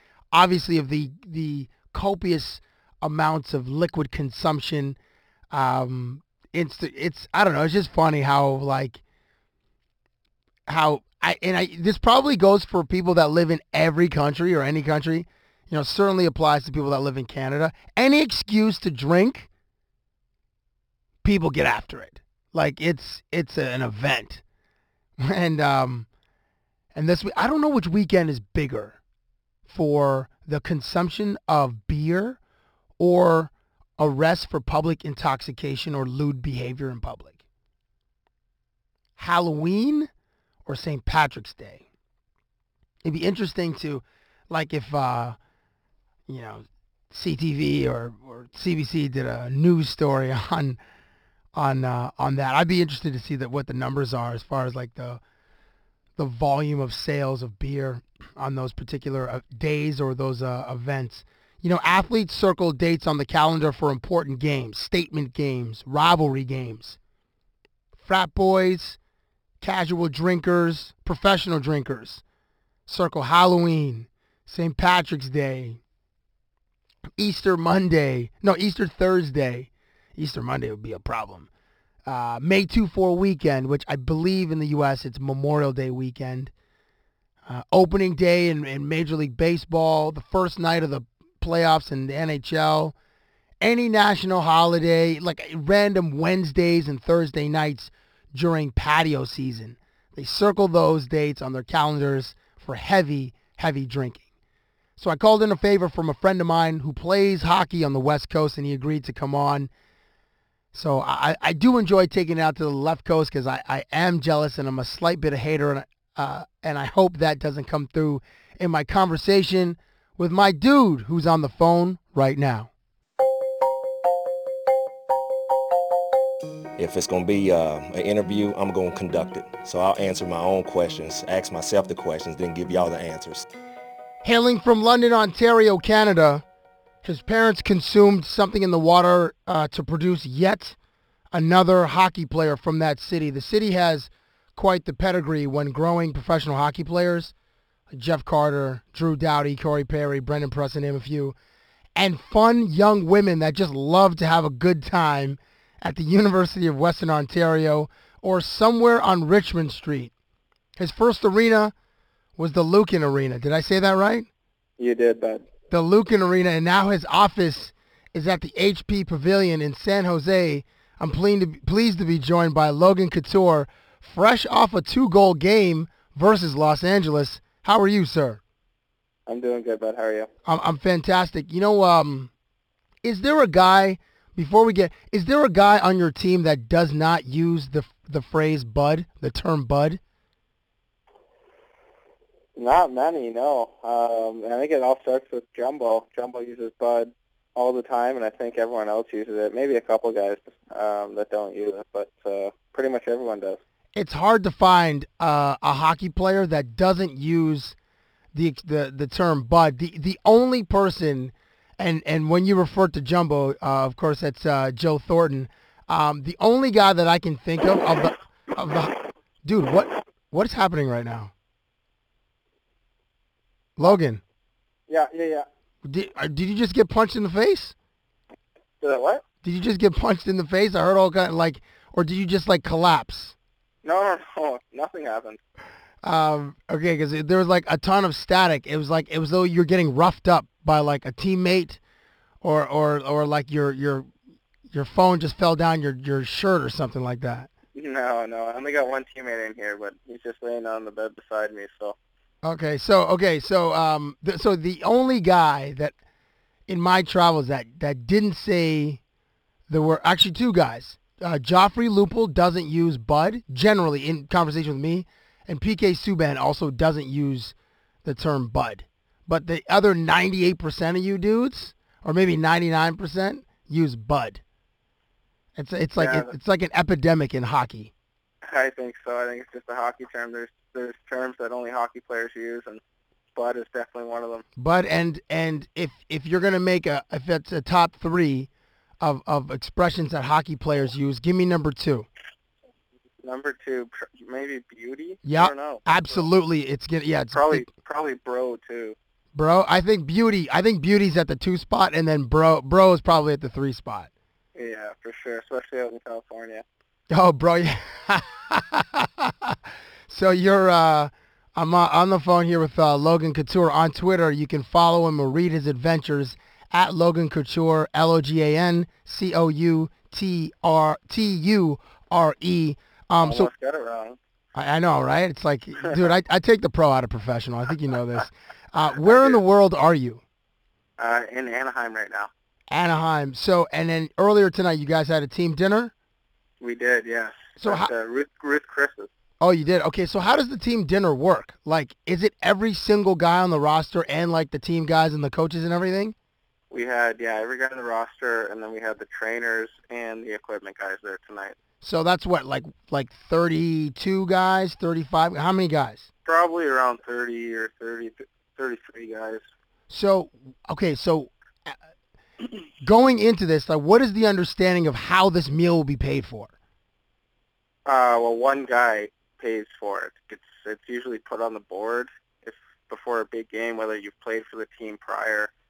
obviously of the the copious amounts of liquid consumption um it's it's i don't know it's just funny how like how i and i this probably goes for people that live in every country or any country you know certainly applies to people that live in canada any excuse to drink people get after it like it's it's an event and um and this we- i don't know which weekend is bigger for the consumption of beer or arrest for public intoxication or lewd behavior in public. Halloween or St. Patrick's Day. It'd be interesting to, like, if, uh, you know, CTV or, or CBC did a news story on on uh, on that. I'd be interested to see that what the numbers are as far as like the the volume of sales of beer on those particular uh, days or those uh, events. You know, athletes circle dates on the calendar for important games, statement games, rivalry games. Frat boys, casual drinkers, professional drinkers. Circle Halloween, St. Patrick's Day, Easter Monday. No, Easter Thursday. Easter Monday would be a problem uh, May 2-4 weekend, which I believe in the U.S. it's Memorial Day weekend. Uh, opening day in, in Major League Baseball, the first night of the playoffs in the NHL, any national holiday, like random Wednesdays and Thursday nights during patio season. They circle those dates on their calendars for heavy, heavy drinking. So I called in a favor from a friend of mine who plays hockey on the West Coast, and he agreed to come on. So I, I do enjoy taking it out to the left coast because I, I am jealous and I'm a slight bit of hater and uh, and I hope that doesn't come through in my conversation with my dude who's on the phone right now. If it's going to be uh, an interview, I'm going to conduct it. So I'll answer my own questions, ask myself the questions, then give y'all the answers. Hailing from London, Ontario, Canada, his parents consumed something in the water uh, to produce yet another hockey player from that city. The city has quite the pedigree when growing professional hockey players. Jeff Carter, Drew Doughty, Corey Perry, Brendan Press, and a few, and fun young women that just love to have a good time at the University of Western Ontario or somewhere on Richmond Street. His first arena was the Lucan Arena. Did I say that right? You did, bud. the Lucan Arena, and now his office is at the HP Pavilion in San Jose. I'm pleased to, pleased to be joined by Logan Couture, fresh off a two-goal game versus Los Angeles. How are you, sir? I'm doing good, bud. How are you? I'm, I'm fantastic. You know, um, is there a guy before we get? Is there a guy on your team that does not use the the phrase "bud," the term "bud"? Not many, no. Um, I think it all starts with Jumbo. Jumbo uses Bud all the time, and I think everyone else uses it. Maybe a couple guys um, that don't use it, but uh, pretty much everyone does. It's hard to find uh, a hockey player that doesn't use the the, the term "bud." The the only person, and and when you refer to Jumbo, uh, of course, that's uh, Joe Thornton. Um, the only guy that I can think of of the of the dude. What what is happening right now? Logan, Yeah, yeah, yeah. did, uh, did you just get punched in the face? Is that what? Did you just get punched in the face? I heard all kind of like, or did you just like collapse? No, no, no. Nothing happened. Um, okay, because there was like a ton of static. It was like it was though you're getting roughed up by like a teammate, or or or like your your your phone just fell down your your shirt or something like that. No, no. I only got one teammate in here, but he's just laying on the bed beside me, so. Okay, so okay, so um, th- so the only guy that in my travels that that didn't say there were actually two guys. Uh, Joffrey Lupul doesn't use Bud generally in conversation with me, and PK Subban also doesn't use the term Bud. But the other 98% of you dudes, or maybe 99%, use Bud. It's it's like Yeah. it's like an epidemic in hockey. I think so. I think it's just a hockey term. There's there's terms that only hockey players use, and Bud is definitely one of them. But and and if if you're gonna make a if it's a top three of of expressions that hockey players use, give me number two. Number two, pr- maybe beauty. Yeah, I don't know. Absolutely, it's gonna yeah. It's, Probably probably bro too. bro. I think beauty. I think beauty's at the two spot, and then bro bro is probably at the three spot. Yeah, for sure. Especially out in California. Oh, bro. yeah. so you're uh, I'm uh, on the phone here with uh, Logan Couture on Twitter. You can follow him or read his adventures at Logan Couture, L-O-G-A-N-C-O-U-T-R-T-U-R-E. Um, Almost so got it wrong. I, I know, right? It's like, dude, I, I take the pro out of professional. I think you know this. Uh, where in the world are you? Uh, in Anaheim right now. Anaheim. So, and then earlier tonight, you guys had a team dinner. We did, yes. So At, how- uh, Ruth Ruth Chris's. Oh, you did. Okay, so how does the team dinner work? Like, is it every single guy on the roster and like the team guys and the coaches and everything? We had yeah every guy on the roster, and then we had the trainers and the equipment guys there tonight. So that's what like like 32 guys, 35. How many guys? Probably around 30 or 30, 33 guys. So okay, so uh, going into this, like, what is the understanding of how this meal will be paid for? Uh, well, one guy pays for it. It's it's usually put on the board if before a big game, whether you've played for the team prior,